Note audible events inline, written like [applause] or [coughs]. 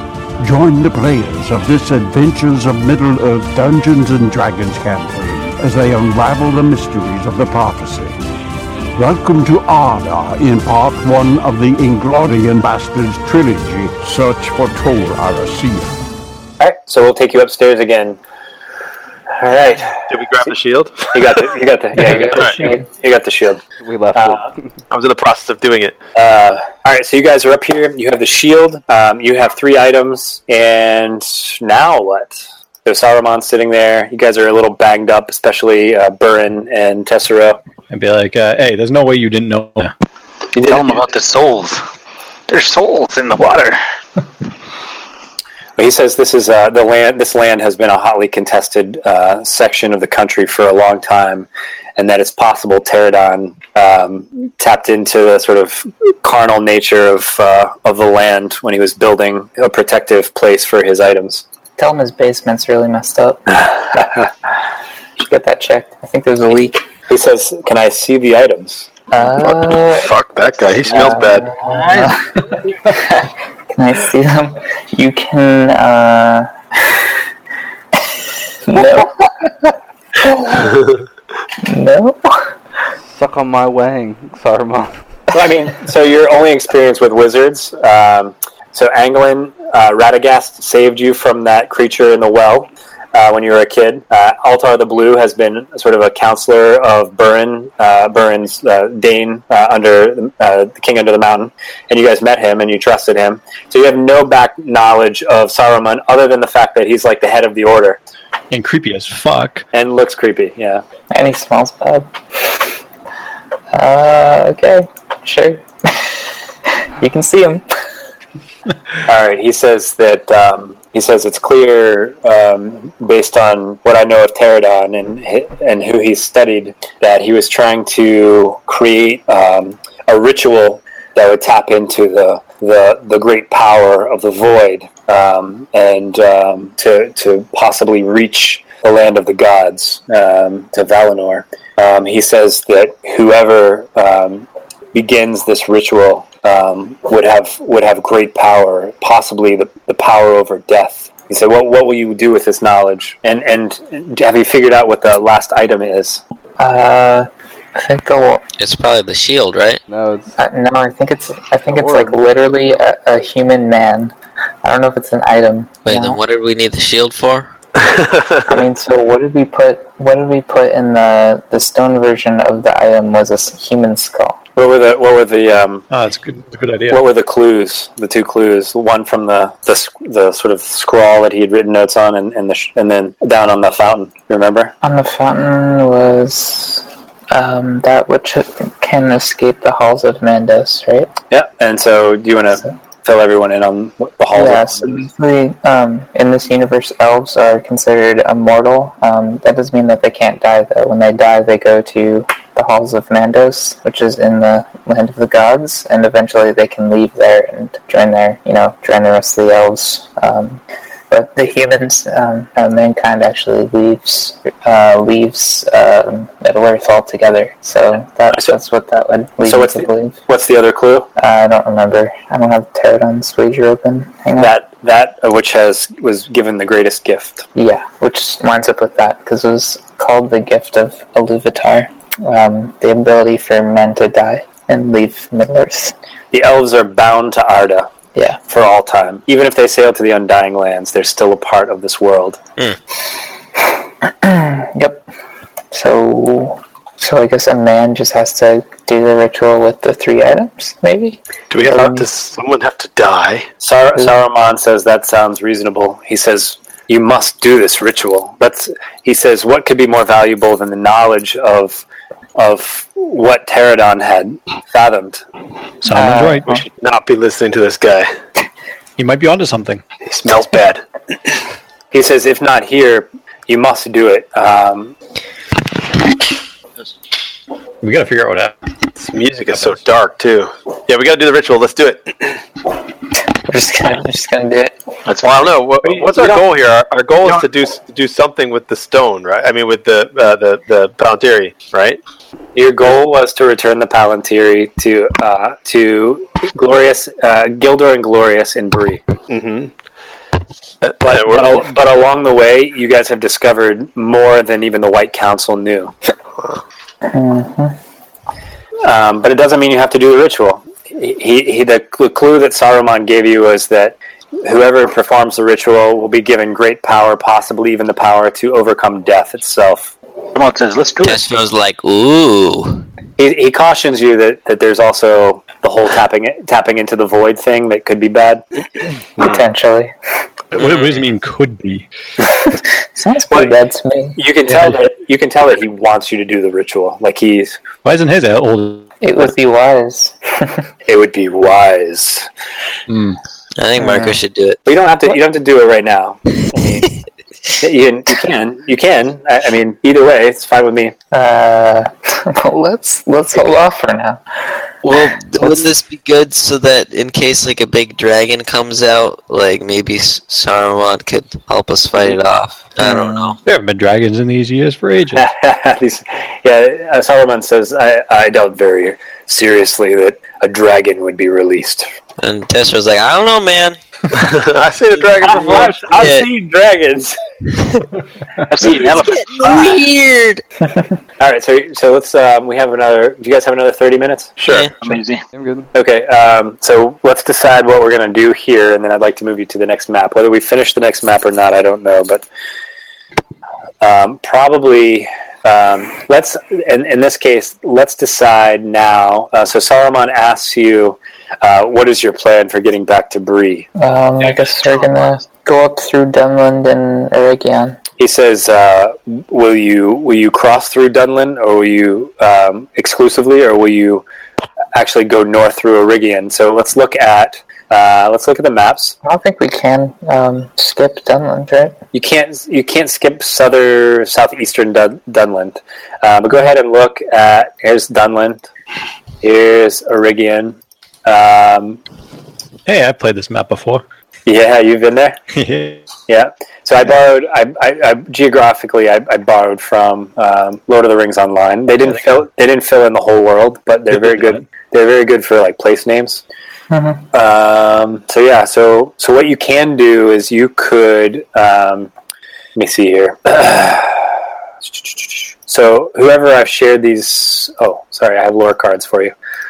Join the players of this Adventures of Middle Earth Dungeons and Dragons campaign as they unravel the mysteries of the prophecy. Welcome to Arda in part one of the Inglorian Bastards trilogy, Search for Tor Aracia. All right, so we'll take you upstairs again. All right, Did we grab the shield? [laughs] you got the, you got the, yeah, you got the, shield. you got the shield. We left Uh, I was in the process of doing it. Uh, all right, so you guys are up here. You have the shield. Um, you have three items, and now what? So Saruman's sitting there. You guys are a little banged up, especially uh, Burin and Tessero. and be like, uh, "Hey, there's no way you didn't know." that." Tell them about the souls. There's souls in the water. He says this is uh, the land. This land has been a hotly contested uh, section of the country for a long time, and that it's possible Pterodon um, tapped into the sort of carnal nature of uh, of the land when he was building a protective place for his items. Tell him his basement's really messed up. Should get that checked. I think there's a leak. He says, "Can I see the items?" Uh, Fuck that guy. He smells bad. can I see them? You can. Uh... [laughs] no. no. Suck on my wang, Saruman. Well, I mean, so your only experience with wizards. Um, so Anglin, uh, Radagast saved you from that creature in the well uh, when you were a kid. Uh, Altar the Blue has been sort of a counselor of Burin, uh, Burin's uh, Dane uh, under uh, the King Under the Mountain, and you guys met him and you trusted him. So you have no back knowledge of Saruman other than the fact that he's like the head of the order And creepy as fuck. and looks creepy. Yeah. And he smells bad. Uh, okay. Sure. [laughs] you can see him. All right. He says that um, he says it's clear um, based on what I know of Pterodon and hi- and who he studied that he was trying to create um, a ritual that would tap into the the, the great power of the void um, and um, to to possibly reach the land of the gods um, to Valinor. Um, he says that whoever um, begins this ritual um, would have would have great power, possibly the, the power over death. He said, "What what will you do with this knowledge? And and have you figured out what the last item is? Uh, I think the wa- It's probably the shield, right? No, it's Uh, no, I think it's I think it's Or- like literally a, a human man. I don't know if it's an item. Wait, No. then what did we need the shield for? I mean, so what did we put? What did we put in the the stone version of the item was a s- human skull. What were the what were the um, Ah, it's good. It's a good idea. what were the clues? The two clues, the one from the the, s- the sort of scrawl that he had written notes on, and and, the sh- and then down on the fountain. You Remember? On the fountain was um, that which can escape the halls of Mandos, right? Yeah. And so, do you want to fill everyone in on what the halls? yeah, so basically, um, in this universe, elves are considered immortal. Um, that doesn't mean that they can't die, though. When they die, they go to the halls of Mandos, which is in the land of the gods, and eventually they can leave there and join their, you know, join the rest of the elves. Um, but the humans, um, uh, mankind, actually leaves uh, leaves um, Middle Earth altogether. So that, So- that's what that would lead So you what's to the- believe. What's the other clue? Uh, I don't remember. I don't have Pterodon's wager open. Hang on. That that uh, which has was given the greatest gift. Yeah, which lines up with that because it was called the gift of Iluvatar, um, the ability for men to die and leave Middle Earth. The elves are bound to Arda. Yeah, for all time. Even if they sail to the Undying Lands, they're still a part of this world. yep. So, so I guess a man just has to do the ritual with the three items, maybe. Do we Um, have to? Someone have to die? Sar- Mm. Saruman says that sounds reasonable. He says you must do this ritual. Let's. He says what could be more valuable than the knowledge of of what Pterodon had fathomed. Simon's uh, right. We should not be listening to this guy. He might be onto something. He smells [coughs] bad. He says if not here, you must do it. Um, We gotta figure out what happened. This music is so dark too. Yeah, we gotta do the ritual. Let's do it. [clears throat] We're just gonna, we're just gonna do it. That's well, I don't know. What, what's our goal here? Our, our goal is to do to do something with the stone, right? I mean, with the uh, the the Palantiri, right? Your goal was to return the Palantiri to uh, to glorious uh, Gildor and Glorious in Bree. Mm-hmm. But, but, [laughs] al- but along the way, you guys have discovered more than even the White Council knew. um, but it doesn't mean you have to do the ritual. He, he, he- the cl- clue that Saruman gave you was that whoever performs the ritual will be given great power, possibly even the power to overcome death itself. Someone says, let's do it. Tess feels like, ooh. He, he cautions you that, that there's also the whole tapping tapping into the void thing that could be bad. Potentially. Hmm. What, what does it mean? Could be. [laughs] Sounds pretty bad to me. You can tell that you can tell that he wants you to do the ritual. Like he's Why isn't his old? It would be wise. it would be wise. I think Marcus should do it. But you don't have to. You don't have to do it right now. I mean, you, you can. You can. I, I mean, either way, it's fine with me. Uh, [laughs] let's let's hold off for now. Well, would this be good so that in case like a big dragon comes out, like maybe S- Saruman could help us fight it off? I don't know. There haven't been dragons in these years for ages. [laughs] These- yeah, uh, Solomon says I, I doubt very seriously that a dragon would be released. And Tess was like, I don't know, man. [laughs] I see the dragon Ah, before. I've Yeah. seen dragons. I've seen an elephant. Getting weird. All right, so so let's. Um, we have another. Do you guys have another thirty minutes? Sure. Amazing. I'm good. Okay. Um, so let's decide what we're gonna do here, and then I'd like to move you to the next map. Whether we finish the next map or not, I don't know, but um, probably um, let's in, in this case let's decide now uh, so saruman asks you uh, what is your plan for getting back to bree Um, I guess we're gonna go up through Dunland and Eregion. he says uh, will you will you cross through dunlin or will you um, exclusively or will you actually go north through Origion? so let's look at uh, let's look at the maps I don't think we can um, skip Dunland, right? You can't you can't skip southern southeastern Dun- Dunland, uh, but go ahead and look at here's Dunland, here's Origion. Um, Hey, I played this map before. yeah, you've been [laughs] there. Yeah. So I borrowed I, I, I geographically I, I borrowed from um, Lord of the Rings Online. They didn't fill they didn't fill in the whole world, but they're very good. They're very good for like place names. Mhm. Um, so yeah, so so what you can do is you could um, let me see here. [sighs] So whoever I've shared these, oh sorry, I have lore cards for you.